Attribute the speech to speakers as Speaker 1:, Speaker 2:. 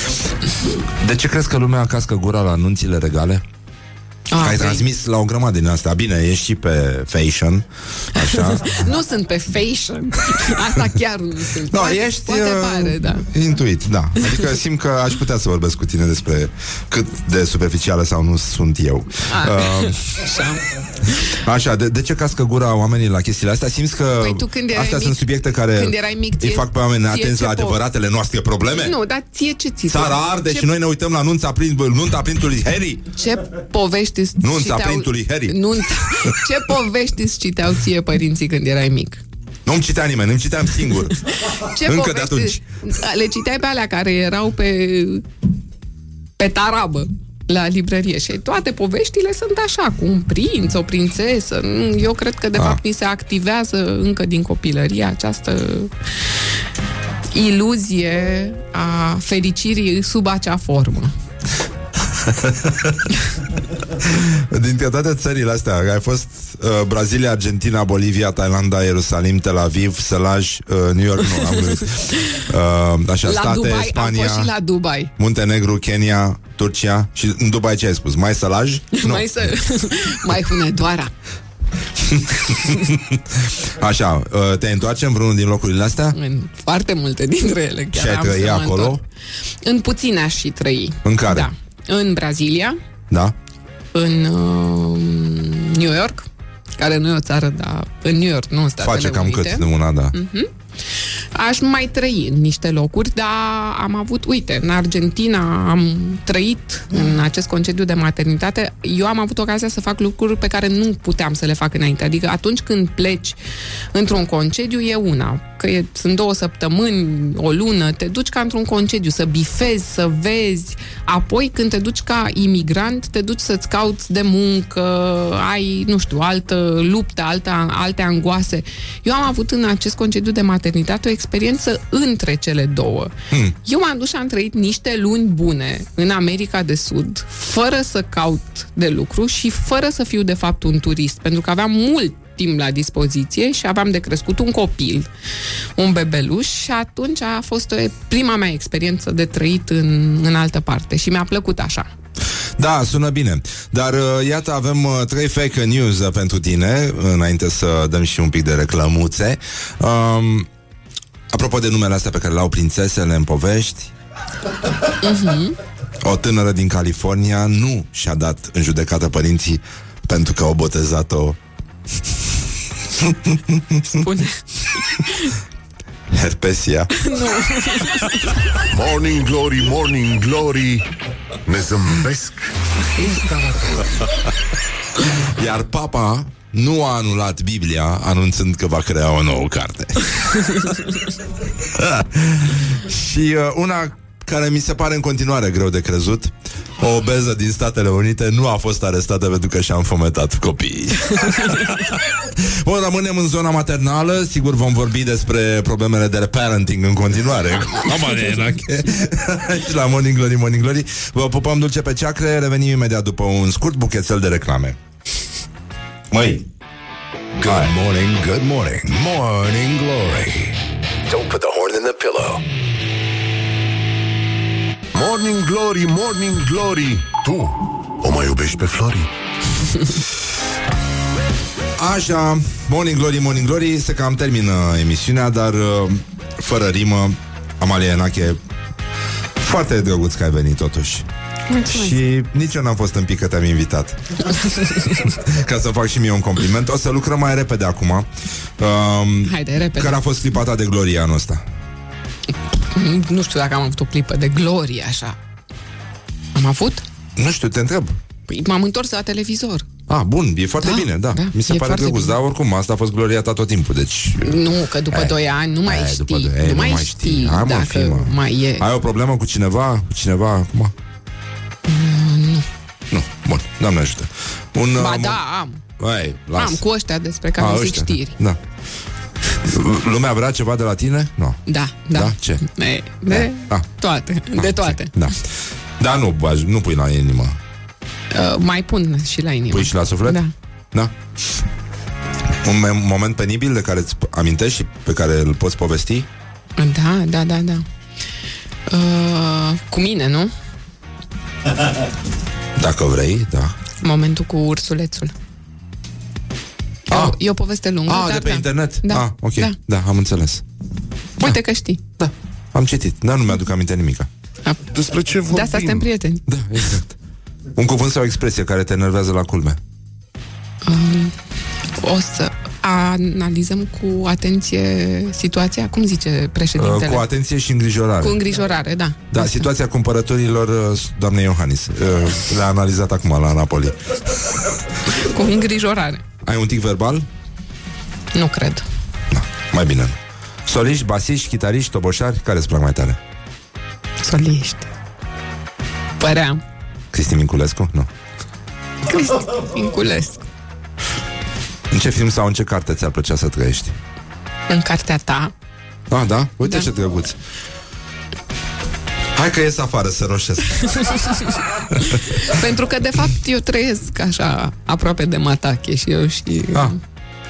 Speaker 1: de ce crezi că lumea cască gura la anunțile regale?
Speaker 2: Ah,
Speaker 1: Ai
Speaker 2: păi,
Speaker 1: transmis la o grămadă din asta. Bine, ești și pe fashion, așa.
Speaker 2: Nu sunt pe fashion. Asta chiar nu sunt.
Speaker 1: No,
Speaker 2: poate,
Speaker 1: ești
Speaker 2: poate
Speaker 1: uh,
Speaker 2: pare, da.
Speaker 1: intuit, da. Adică simt că aș putea să vorbesc cu tine despre cât de superficială sau nu sunt eu.
Speaker 2: Ah,
Speaker 1: Uh,
Speaker 2: așa.
Speaker 1: Așa, de, de ce cască gura oamenii la chestiile astea? Simți că
Speaker 2: Păi tu când erai
Speaker 1: astea
Speaker 2: mic-
Speaker 1: sunt subiecte care
Speaker 2: când erai mic,
Speaker 1: îi
Speaker 2: ție-
Speaker 1: fac pe oameni
Speaker 2: ție
Speaker 1: atenți
Speaker 2: ce
Speaker 1: la
Speaker 2: po-
Speaker 1: adevăratele noastre probleme?
Speaker 2: Nu, dar ție ce ți se-
Speaker 1: Țara arde
Speaker 2: ce,
Speaker 1: și noi ne uităm la nunța, prin, nunta printului Harry.
Speaker 2: Ce povești îți
Speaker 1: Nunța
Speaker 2: citeau...
Speaker 1: printului Harry.
Speaker 2: Nunța... Ce povești îți citeau ție părinții când erai mic?
Speaker 1: Nu-mi citea nimeni, îmi citeam singur.
Speaker 2: Ce
Speaker 1: Încă de
Speaker 2: povești... Le citeai pe alea care erau pe... pe tarabă la librărie și toate poveștile sunt așa, cu un prinț, o prințesă. Nu, Eu cred că, de
Speaker 1: Ah.
Speaker 2: fapt, mi se activează încă din copilărie această iluzie a fericirii sub acea formă.
Speaker 1: Dintre toate țările astea, ai fost uh, Brazilia, Argentina, Bolivia, Thailanda, Ierusalim, Tel Aviv, Sălaj, uh, New York, nu, am glumit. Uh, așa,
Speaker 2: La
Speaker 1: state,
Speaker 2: Dubai,
Speaker 1: Spania,
Speaker 2: am fost și la Dubai.
Speaker 1: Muntenegru, Kenya, Turcia și în Dubai ce ai spus? Mai Sălaj? Nu.
Speaker 2: Mai să... mai Hunedoara.
Speaker 1: Așa, uh, te întoarce în vreunul din locurile astea?
Speaker 2: În foarte multe dintre ele. Chiar
Speaker 1: Și ai
Speaker 2: am
Speaker 1: trăi
Speaker 2: să mă
Speaker 1: acolo?
Speaker 2: întorc. În puține aș și trăi.
Speaker 1: În care?
Speaker 2: Da. În Brazilia,
Speaker 1: Da?
Speaker 2: În uh, New York, care nu e o țară, dar în New York, nu în Statele
Speaker 1: Face cam
Speaker 2: Unite.
Speaker 1: cât de una, da.
Speaker 2: Aș mai trăi în niște locuri, dar am avut, uite, în Argentina am trăit în acest concediu de maternitate. Eu am avut ocazia să fac lucruri pe care nu puteam să le fac înainte. Adică atunci când pleci într-un concediu e una. că e, sunt două săptămâni, o lună, te duci ca într-un concediu, să bifezi, să vezi. Apoi, când te duci ca imigrant, te duci să-ți cauți de muncă, ai, nu știu, altă luptă, alte, alte angoase. Eu am avut în acest concediu de maternitate o experiență între cele două. Hmm. Eu m-am dus și am trăit niște luni bune în America de Sud, fără să caut de lucru și fără să fiu, de fapt, un turist, pentru că aveam mult timp la dispoziție și aveam de crescut un copil, un bebeluș și atunci a fost o, prima mea experiență de trăit în, în altă parte și mi-a plăcut așa.
Speaker 1: Da, sună bine. Dar uh, iată, avem uh, trei fake news uh, pentru tine, înainte să dăm și un pic de reclămuțe. Um, apropo de numele astea pe care le-au prințesele în povești, uh-huh. o tânără din California nu și-a dat în judecată părinții pentru că au botezat-o
Speaker 2: Spune.
Speaker 1: Herpesia.
Speaker 3: Morning Glory, Morning Glory, ne zâmbesc
Speaker 1: Iar papa nu a anulat Biblia anunțând că va crea o nouă carte. și uh, una care mi se pare în continuare greu de crezut. O obeză din Statele Unite nu a fost arestată pentru că și-a înfometat copiii. Bun, rămânem în zona maternală. Sigur vom vorbi despre problemele de parenting în continuare. și la Morning Glory, Morning Glory. Vă pupăm dulce pe ceacre. Revenim imediat după un scurt buchețel de reclame. Măi,
Speaker 4: Good morning, good morning, morning glory. Don't put the horn in the pillow.
Speaker 3: Morning Glory, Morning Glory Tu o mai iubești pe Flori?
Speaker 1: Așa, Morning Glory, Morning Glory Se cam termină emisiunea Dar uh, fără rimă Amalia Enache Foarte drăguț că ai venit totuși
Speaker 2: Mulțumesc.
Speaker 1: Și nici eu n-am fost în pic că te-am invitat Ca să fac și mie un compliment O să lucrăm mai repede acum um,
Speaker 2: Haide, repede.
Speaker 1: Care a fost clipa ta de glorie anul ăsta?
Speaker 2: Nu știu dacă am avut o clipă de glorie așa. Am avut?
Speaker 1: Nu știu, te întreb
Speaker 2: Păi m-am întors la televizor.
Speaker 1: Ah, bun, e foarte
Speaker 2: Da,
Speaker 1: bine, da,
Speaker 2: da,
Speaker 1: Mi se
Speaker 2: e
Speaker 1: pare
Speaker 2: foarte
Speaker 1: drăguț,
Speaker 2: bine.
Speaker 1: dar oricum asta a fost gloria ta tot timpul Deci
Speaker 2: Nu, că după
Speaker 1: Eh,
Speaker 2: 2 ani nu mai
Speaker 1: eh,
Speaker 2: știi.
Speaker 1: după doi ani
Speaker 2: nu mai știi
Speaker 1: Hai, mă,
Speaker 2: dacă
Speaker 1: fii, mă.
Speaker 2: mai e.
Speaker 1: Ai o problemă cu cineva? Cu cineva acum? Nu. Nu, bun, Doamne ajută. Un,
Speaker 2: Ba
Speaker 1: uh,
Speaker 2: da, am.
Speaker 1: Hai, las.
Speaker 2: Am cu ăștia despre care
Speaker 1: A,
Speaker 2: zic
Speaker 1: ăștia,
Speaker 2: știri.
Speaker 1: Da. Lumea vrea ceva de la tine? Nu.
Speaker 2: Da, da.
Speaker 1: Da? Ce?
Speaker 2: De, de
Speaker 1: Da.
Speaker 2: toate.
Speaker 1: Da,
Speaker 2: De toate.
Speaker 1: Da. Da, nu, bagi, nu pui la inimă.
Speaker 2: Uh, mai pun și la inimă.
Speaker 1: Pui și la suflet?
Speaker 2: Da.
Speaker 1: Da. Un me- moment penibil de care îți amintești și pe care îl poți povesti?
Speaker 2: Da, da, da, da. Uh, cu mine, nu?
Speaker 1: Dacă vrei, da.
Speaker 2: Momentul cu ursulețul. E,
Speaker 1: Ah.
Speaker 2: o, e o poveste lungă.
Speaker 1: Ah,
Speaker 2: dar
Speaker 1: de pe
Speaker 2: da.
Speaker 1: internet?
Speaker 2: Da.
Speaker 1: Ah, ok.
Speaker 2: Da.
Speaker 1: Da, am înțeles.
Speaker 2: Uite că știi.
Speaker 1: Da, am citit, dar nu mi-aduc aminte nimica.
Speaker 3: Despre ce vorbim?
Speaker 2: De asta suntem prieteni.
Speaker 1: Da, exact. Un cuvânt sau o expresie care te enervează la culme.
Speaker 2: O să analizăm cu atenție situația, cum zice președintele?
Speaker 1: Uh, cu atenție și îngrijorare.
Speaker 2: Cu îngrijorare, da.
Speaker 1: Da, situația cumpărătorilor uh, doamnei Iohannis. Uh, Le-a analizat acum la Napoli.
Speaker 2: Cu îngrijorare.
Speaker 1: Ai un tic verbal?
Speaker 2: Nu cred.
Speaker 1: Mai bine. nu. Soliști, basiști, chitariști, toboșari, care îți plac mai tare?
Speaker 2: Soliști. Păream.
Speaker 1: Cristi Minculescu? Nu.
Speaker 2: Cristi Inculescu.
Speaker 1: În ce film sau în ce carte ți-ar plăcea să trăiești?
Speaker 2: În cartea ta.
Speaker 1: Ah, da? Uite
Speaker 2: Da.
Speaker 1: ce drăguț. Hai că ies afară să roșesc.
Speaker 2: Pentru că, de fapt, eu trăiesc așa, aproape de Matache și eu și...
Speaker 1: Ah.